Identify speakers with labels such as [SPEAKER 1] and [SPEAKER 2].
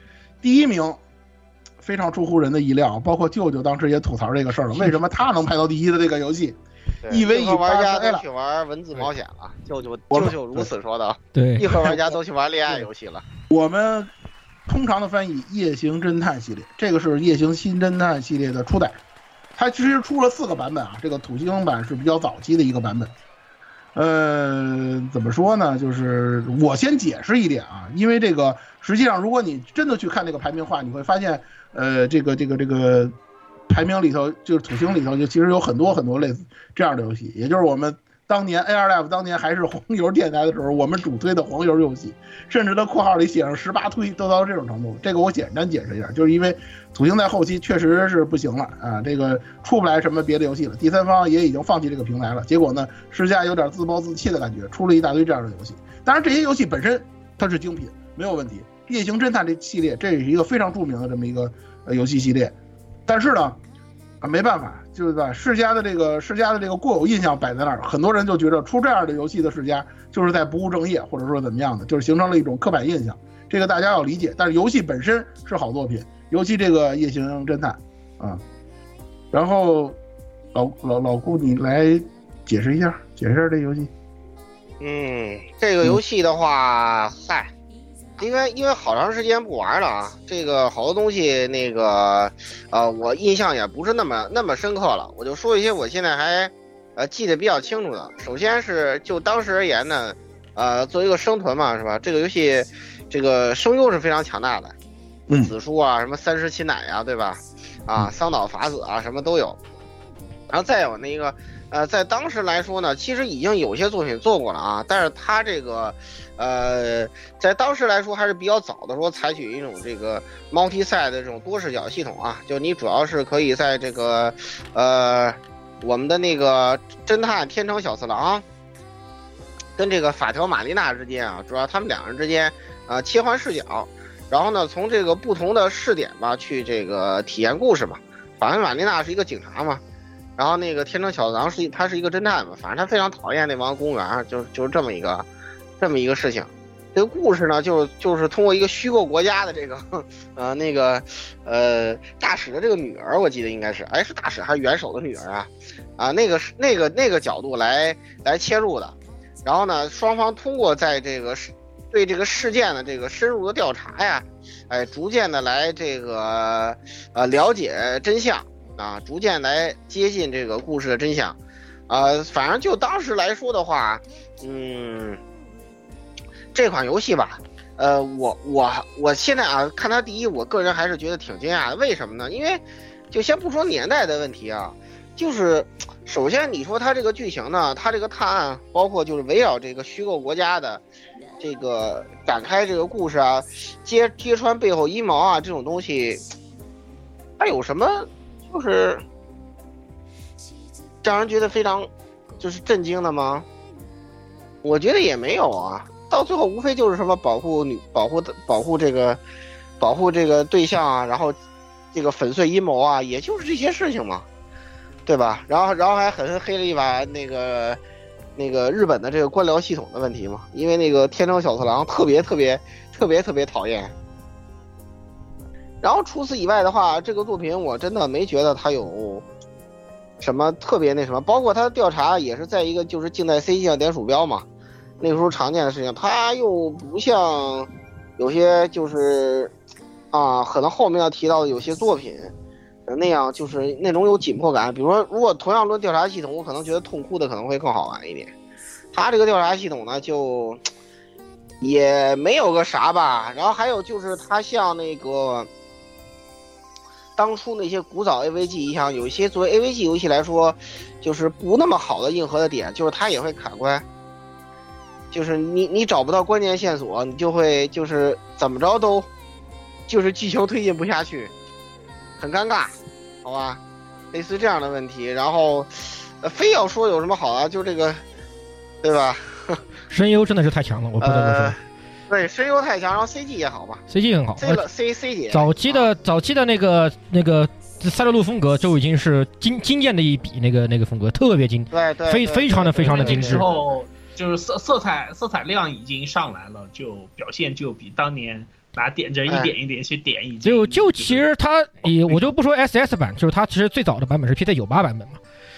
[SPEAKER 1] 第一名非常出乎人的意料，包括舅舅当时也吐槽这个事儿了，为什么他能排到第一的这个游戏？
[SPEAKER 2] 对
[SPEAKER 1] 嗯一 V 一
[SPEAKER 2] 硬核玩家
[SPEAKER 1] 发 A
[SPEAKER 2] 都
[SPEAKER 1] 了
[SPEAKER 2] 去玩文字冒险了，舅舅
[SPEAKER 1] 我们
[SPEAKER 2] 舅舅如此说的，
[SPEAKER 3] 对
[SPEAKER 2] 硬核玩家都去玩恋爱游戏了。
[SPEAKER 1] 我们通常的翻译《夜行侦探》系列，这个是《夜行新侦探》系列的初代，它其实出了四个版本啊，这个土星版是比较早期的一个版本。呃，怎么说呢？就是我先解释一点啊，因为这个实际上，如果你真的去看这个排名的话，你会发现，呃，这个这个这个排名里头，就是土星里头，就其实有很多很多类似这样的游戏，也就是我们当年 AR Live 当年还是黄油电台的时候，我们主推的黄油游戏。甚至他括号里写上十八推，都到这种程度。这个我简单解释一下，就是因为土星在后期确实是不行了啊，这个出不来什么别的游戏了，第三方也已经放弃这个平台了。结果呢，世嘉有点自暴自弃的感觉，出了一大堆这样的游戏。当然，这些游戏本身它是精品，没有问题。夜行侦探这系列，这也是一个非常著名的这么一个呃游戏系列，但是呢，啊没办法，就是吧，世嘉的这个世嘉的这个固有印象摆在那儿，很多人就觉得出这样的游戏的世嘉就是在不务正业，或者说怎么样的，就是形成了一种刻板印象。这个大家要理解，但是游戏本身是好作品，尤其这个《夜行侦探》啊，然后老老老顾，你来解释一下，解释一下这游戏。
[SPEAKER 2] 嗯，这个游戏的话，嗨，应该因为好长时间不玩了啊，这个好多东西那个，呃，我印象也不是那么那么深刻了，我就说一些我现在还呃记得比较清楚的。首先是就当时而言呢，呃，作为一个生存嘛，是吧？这个游戏这个声优是非常强大的，
[SPEAKER 1] 嗯
[SPEAKER 2] 紫苏啊，什么三十七奶呀、对吧？啊，桑岛法子啊，什么都有。然后再有那个，呃，在当时来说呢，其实已经有些作品做过了啊，但是它这个，呃，在当时来说还是比较早的说采取一种这个 multi side 的这种多视角系统啊，就你主要是可以在这个，呃，我们的那个侦探天成小次郎跟这个法条玛丽娜之间啊，主要他们两人之间啊、呃切换视角，然后呢从这个不同的视点吧去这个体验故事嘛。法条玛丽娜是一个警察嘛，然后那个天成小狼是一他是一个侦探嘛，反正他非常讨厌那帮公务员儿，就是就是这么一个这么一个事情。这个故事呢，就是就是通过一个虚构国家的这个 呃那个呃大使的这个女儿，我记得应该是哎是大使还是元首的女儿啊啊那个是那个那个角度来来切入的。然后呢，双方通过在这个事对这个事件的这个深入的调查呀，哎，逐渐的来这个呃了解真相。啊，逐渐来接近这个故事的真相。呃，反正就当时来说的话，嗯，这款游戏吧，呃，我我我现在啊，看它第一，我个人还是觉得挺惊讶的。为什么呢？因为就先不说年代的问题啊，就是首先你说它这个剧情呢，它这个探案，包括就是围绕这个虚构国家的这个展开这个故事啊，揭揭穿背后阴谋啊这种东西，它有什么？就是让人觉得非常就是震惊的吗？我觉得也没有啊，到最后无非就是什么保护女、保护保护这个、保护这个对象啊，然后这个粉碎阴谋啊，也就是这些事情嘛，对吧？然后然后还狠狠黑了一把那个那个日本的这个官僚系统的问题嘛，因为那个天成小次郎特别特别特别特别讨厌，然后除此以外的话，这个作品我真的没觉得它有什么特别那什么，包括它的调查也是在一个就是静态 C 键点鼠标嘛，那个时候常见的事情，它又不像有些就是啊，可能后面要提到的有些作品。呃那样就是那种有紧迫感，比如说，如果同样论调查系统，我可能觉得痛哭的可能会更好玩一点。它这个调查系统呢，就也没有个啥吧。然后还有就是，它像那个当初那些古早 AVG 一样，有一些作为 AVG 游戏来说，就是不那么好的硬核的点，就是它也会卡关，就是你你找不到关键线索，你就会就是怎么着都，就是剧情推进不下去，很尴尬，好吧，类似这样的问题。然后，呃非要说有什么好啊，就这个，对吧？
[SPEAKER 3] 声优真的是太强了，我不得不说
[SPEAKER 2] 呃，对，声优太强，然后 CG 也好吧
[SPEAKER 3] ，CG 很好。呃
[SPEAKER 2] ，C 了 C C 姐啊
[SPEAKER 3] 早期的早期的那个那个赛璐璐风格就已经是惊惊艳的一笔，那个那个风格特别精，
[SPEAKER 2] 对对，
[SPEAKER 3] 非
[SPEAKER 2] 对
[SPEAKER 3] 非常的非常的
[SPEAKER 2] 对对
[SPEAKER 3] 精
[SPEAKER 2] 对
[SPEAKER 3] 致
[SPEAKER 4] 之。后就是色色彩色彩量已经上来了，就表现就比当年拿点阵一点一点去点已经
[SPEAKER 3] 就就其实它，以我就不说 SS 版，就是它其实最早的版本是 PS 九八版本嘛，